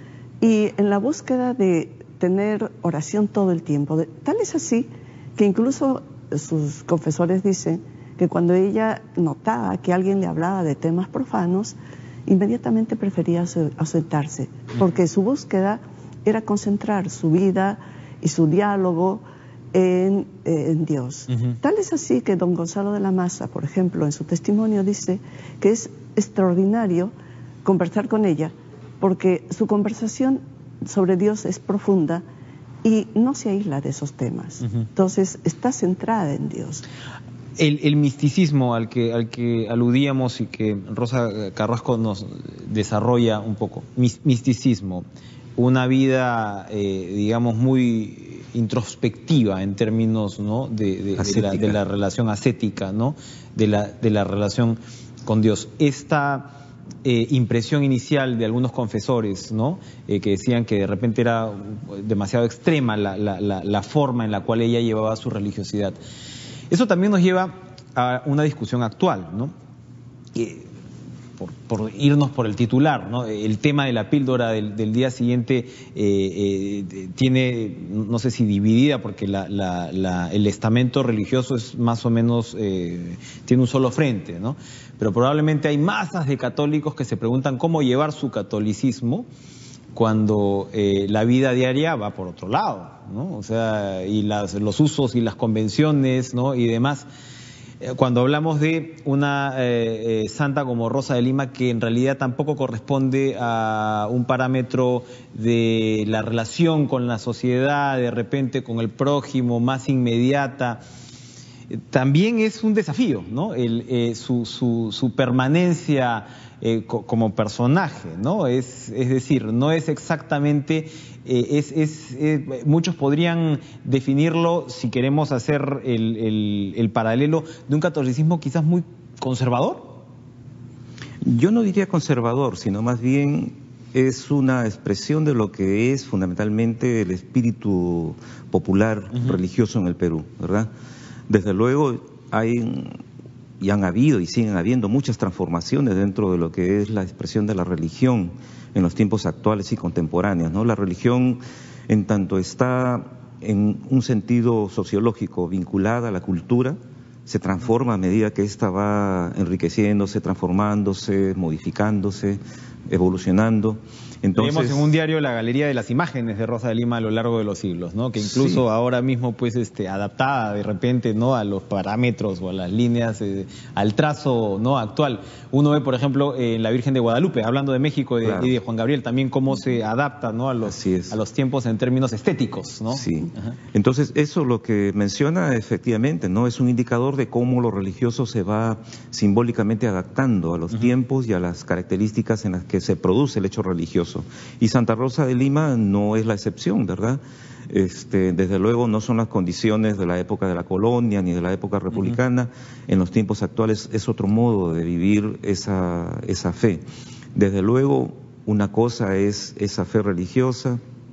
y en la búsqueda de tener oración todo el tiempo. Tal es así que incluso sus confesores dicen que cuando ella notaba que alguien le hablaba de temas profanos, inmediatamente prefería ausentarse, porque su búsqueda era concentrar su vida y su diálogo en, Dios. Tal es así que don Gonzalo de la Maza, por ejemplo, en su testimonio dice que es extraordinario conversar con ella, porque su conversación sobre Dios es profunda y no se aísla de esos temas. Entonces, está centrada en Dios. El, misticismo al que, al que aludíamos y que Rosa Carrasco nos desarrolla un poco, misticismo, una vida, eh, digamos, muy introspectiva en términos ¿no? de, la, relación ascética, ¿no? de, la, de la relación con Dios. Esta eh, impresión inicial de algunos confesores, ¿no? Eh, que decían que de repente era demasiado extrema la, la, forma en la cual ella llevaba su religiosidad. Eso también nos lleva a una discusión actual, ¿no? por, irnos por el titular, ¿no? el tema de la píldora del, día siguiente eh, eh, tiene, no sé si dividida, porque el estamento religioso es más o menos, eh, tiene un solo frente, ¿no? pero probablemente hay masas de católicos que se preguntan cómo llevar su catolicismo cuando la vida diaria va por otro lado, ¿no? O sea, y las, los usos y las convenciones, ¿no? Y demás. Eh, cuando hablamos de una eh, eh, santa como Rosa de Lima, que en realidad tampoco corresponde a un parámetro de la relación con la sociedad, de repente con el prójimo, más inmediata, también es un desafío, ¿no? su, su, permanencia como personaje, ¿no? Es, es decir, no es exactamente eh, es, es eh, muchos podrían definirlo, si queremos hacer el, el, paralelo, de un catolicismo quizás muy conservador. Yo no diría conservador, sino más bien es una expresión de lo que es fundamentalmente el espíritu popular religioso en el Perú, ¿verdad? Desde luego hay y han habido y siguen habiendo muchas transformaciones dentro de lo que es la expresión de la religión en los tiempos actuales y contemporáneos. ¿no? La religión, en tanto está en un sentido sociológico vinculada a la cultura, se transforma a medida que ésta va enriqueciéndose, transformándose, modificándose, evolucionando. Entonces, en un diario la galería de las imágenes de Rosa de Lima a lo largo de los siglos, ¿no? Que incluso ahora mismo, pues, este, adaptada de repente, ¿no? A los parámetros o a las líneas, eh, al trazo, ¿no? Actual. Uno ve, por ejemplo, en la Virgen de Guadalupe, hablando de México y de Juan Gabriel, también cómo se adapta, ¿no? A los, a los tiempos en términos estéticos, ¿no? Sí. Entonces, eso lo que menciona efectivamente, ¿no? Es un indicador de cómo lo religioso se va simbólicamente adaptando a los tiempos y a las características en las que se produce el hecho religioso. Y Santa Rosa de Lima no es la excepción, ¿verdad? Este, desde luego no son las condiciones de la época de la colonia ni de la época republicana. En los tiempos actuales es otro modo de vivir esa, esa fe. Desde luego, una cosa es esa fe religiosa